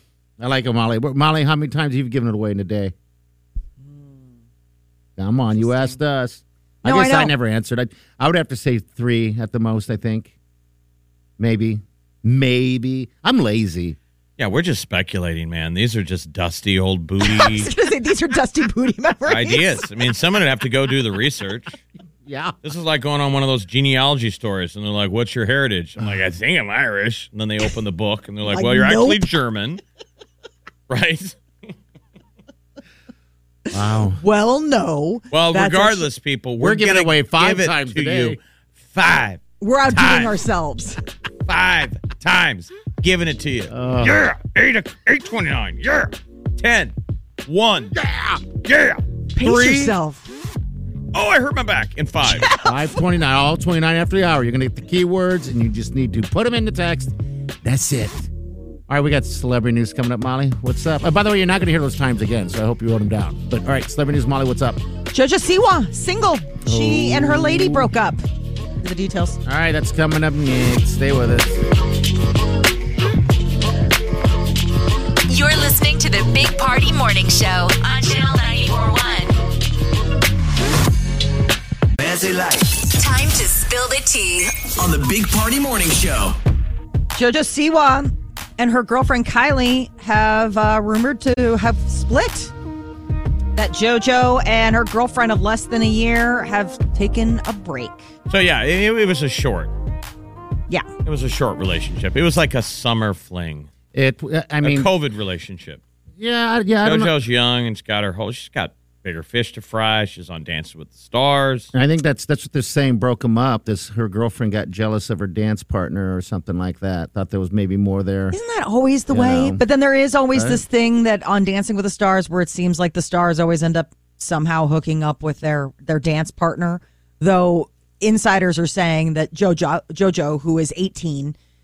I like it, Molly. But Molly, how many times have you given it away in a day? Come on, you asked us. I Hmm. No, I guess I, know. never answered. I I would have to say three at the most. I think, maybe, maybe. I'm lazy. Yeah, we're just speculating, man. These are just dusty old I booty was gonna say, these are dusty booty memories. ideas. I mean, someone would have to go do the research. Yeah. This is like going on one of those genealogy stories, and they're like, "What's your heritage?" I'm like, "I think I'm Irish." And then they open the book, and they're like, Like, "Well, you're actually nope. German, right?" Wow. Well, no. Well, That's regardless, people, we're, We're giving gonna away five give it times to today. you. Five, actually- we're outdoing Time. ourselves. five times, giving it to you. yeah, eight, eight twenty nine. Yeah, ten, one. Yeah, yeah. Pace Three. yourself. Oh, I hurt my back. And five. Five twenty nine. All twenty nine after the hour. You're gonna get the keywords, and you just need to put them in the text. That's it. All right, we got celebrity news coming up, Molly. What's up? Oh, by the way, you're not going to hear those times again, so I hope you wrote them down. But all right, celebrity news, Molly. What's up? Jojo Siwa, single. She and her lady broke up. The details. All right, that's coming up next. Stay with us. You're listening to the Big Party Morning Show on Channel 941. Fancy life Time to spill the tea. on the Big Party Morning Show. Jojo Siwa and her girlfriend Kylie have uh, rumored to have split. That Jojo and her girlfriend of less than a year have taken a break. so yeah, it, it was a short. Yeah. It was a short relationship. It was like a summer fling, It. uh, I mean, a COVID relationship. yeah, I- yeah. I don't know. JoJo's young and she's got her whole. She's got bigger fish to fry. She's on Dancing with the Stars. And I think that's that's what they're saying. Broke them up. This her girlfriend got jealous of her dance partner or something like that. Thought there was maybe more there. Isn't that always the way? know. But then there is always this thing that on Dancing with the Stars where it seems like the stars always end up somehow hooking up with their their dance partner. Though insiders are saying that Jojo Jojo, who is eighteen,